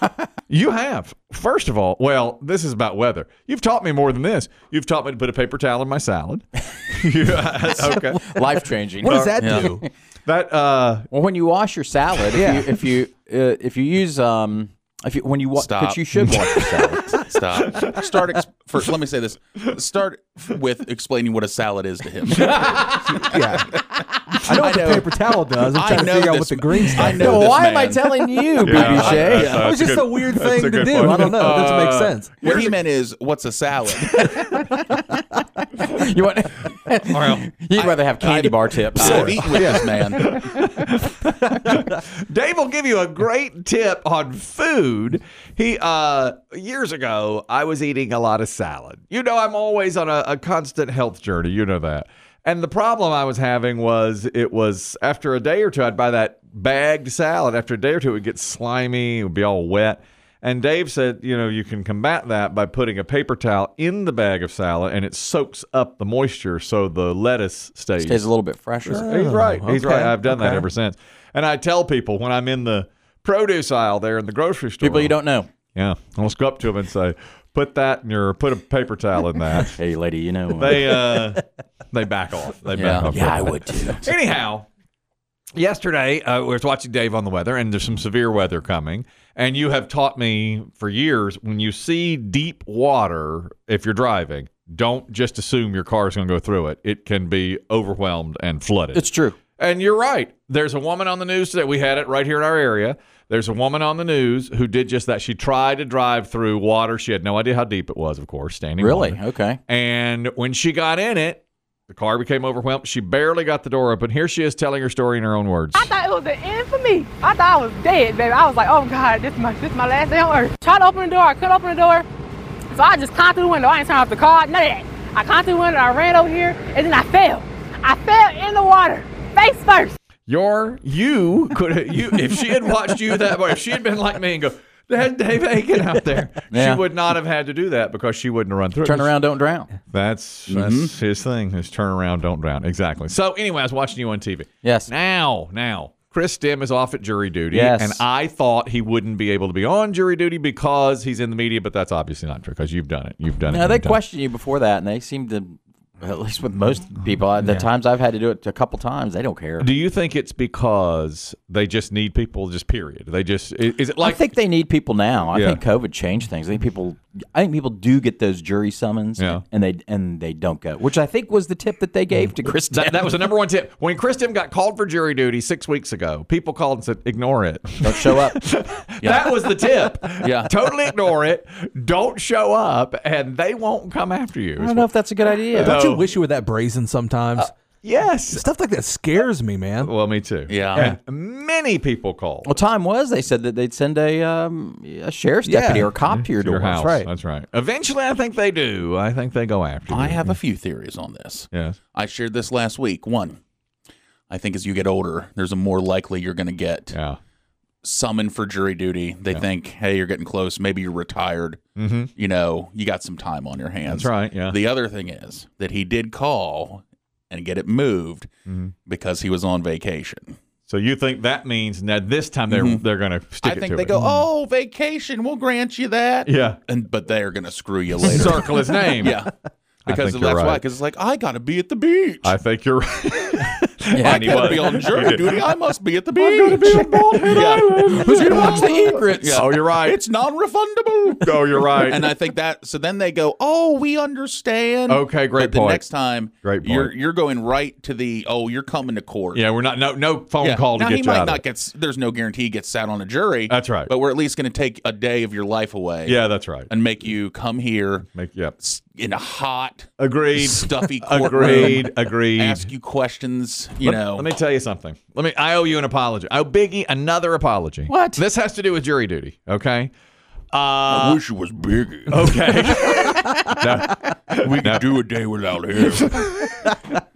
you have. First of all, well, this is about weather. You've taught me more than this. You've taught me to put a paper towel in my salad. You- okay. Life changing. What does that do? That uh Well, when you wash your salad, if you if you uh, if you use um if you when you wash, Stop. but you should wash your salad. Stop. Start ex- first. Let me say this. Start with explaining what a salad is to him. I know what the paper towel does. I'm I trying to know figure out this what the ma- green I stuff know is. this why am I man. telling you, Yeah, BB that's- Shay? It was that's just good- a weird that's thing a to good do. point. I don't know. It doesn't Uh, make sense. What he meant is, what's a salad? You want? You'd rather have candy bar tips. I've eaten with this man. Dave will give you a great tip on food. He uh years ago, I was eating a lot of salad. You know, I'm always on a, a constant health journey. You know that. And the problem I was having was it was after a day or two, I'd buy that bagged salad. After a day or two, it would get slimy, it would be all wet. And Dave said, you know, you can combat that by putting a paper towel in the bag of salad and it soaks up the moisture so the lettuce stays Tastes a little bit fresher. He's right. He's Oh, okay, right. I've done that ever since. And I tell people when I'm in the produce aisle there in the grocery store. People you don't know. Yeah. I'll just go up to them and say, put that in your, put a paper towel in that. Hey, lady, you know. they, uh, they back off. They back yeah, off. yeah, I would too. Anyhow, yesterday uh, I was watching Dave on the weather, and there's some severe weather coming. And you have taught me for years when you see deep water, if you're driving, don't just assume your car is going to go through it. It can be overwhelmed and flooded. It's true. And you're right. There's a woman on the news today. We had it right here in our area. There's a woman on the news who did just that. She tried to drive through water. She had no idea how deep it was, of course, standing Really? water. Okay. And when she got in it, the car became overwhelmed. She barely got the door open. Here she is telling her story in her own words. I thought it was the end for me. I thought I was dead, baby. I was like, oh God, this is my this is my last day on earth. Tried to open the door, I couldn't open the door. So I just climbed through the window. I didn't turn off the car, none of that. I climbed through the window, I ran over here, and then I fell. I fell in the water, face first. Your you could you if she had watched you that way, if she had been like me and go, "There's Dave Aiken out there," Yeah. she would not have had to do that because she wouldn't have run through. Turn it. around, don't drown. That's Mm-hmm. that's his thing. Is turn around, don't drown. Exactly. So anyway, I was watching you on TV. Yes. Now, now, Chris Stim is off at jury duty, Yes. and I thought he wouldn't be able to be on jury duty because he's in the media, but that's obviously not true because you've done it. You've done it. Now they many times. question you before that, and they seem to, at least with most people, the times I've had to do it a couple times, they don't care. Do you think it's because they just need people? Just period. They just is is it like I think they need people now. I Yeah. think COVID changed things. I think people, I think people do get those jury summons, Yeah. and they and they don't go, which I think was the tip that they gave to Chris. That, that was the number one tip. When Chris Tim got called for jury duty six weeks ago, people called and said, ignore it. don't show up. That was the tip. Yeah. Totally ignore it. Don't show up, and they won't come after you. I don't know if that's a good idea. Don't you No. wish you were that brazen sometimes? Yes. Stuff like that scares me, man. Well, me too. Yeah. And many people called. Well, time was they said that they'd send a um, a sheriff's deputy Yeah. or a cop to your Mm-hmm. to your door. house. right. That's right. Eventually, I think they do. I think they go after I you. have a few theories on this. Yes. I shared this last week. One, I think as you get older, there's a more likely you're going to get Yeah. summoned for jury duty. They think, hey, you're getting close. Maybe you're retired. Mm-hmm. You know, you got some time on your hands. That's right, yeah. The other thing is that he did call and get it moved Mm-hmm. because he was on vacation. So you think that means now this time they're they're going to stick Mm-hmm. I it think to they it. Mm. go, oh, vacation. We'll grant you that. Yeah. And but they are going to screw you later. Circle his name. yeah. Because think that's you're why. right. Because it's like I got to be at the beach. I think you're right. I And he gotta was. be on He jury did. duty. I must be at the beach. I'm gonna be on Bald Head Island. Who's gonna watch the egrets? Oh, you're right. It's non-refundable. No, Oh, you're right. And I think that. So then they go, "Oh, we understand." Okay, great But the point. next time, Great point. You're you're going right to the. Oh, you're coming to court. yeah, we're not no no phone Yeah. call to now get he you might out of not it. get. s- There's no guarantee he gets sat on a jury. That's right. But we're at least going to take a day of your life away. Yeah, that's right. And make you come here Make yep. s- in a hot, Agreed. stuffy courtroom. Agreed. Agreed. Ask you questions. You let, know. let me tell you something. Let me. I owe you an apology. I owe Biggie another apology. What? This has to do with jury duty. Okay. Uh, wish it was bigger. okay. we could do a day without him.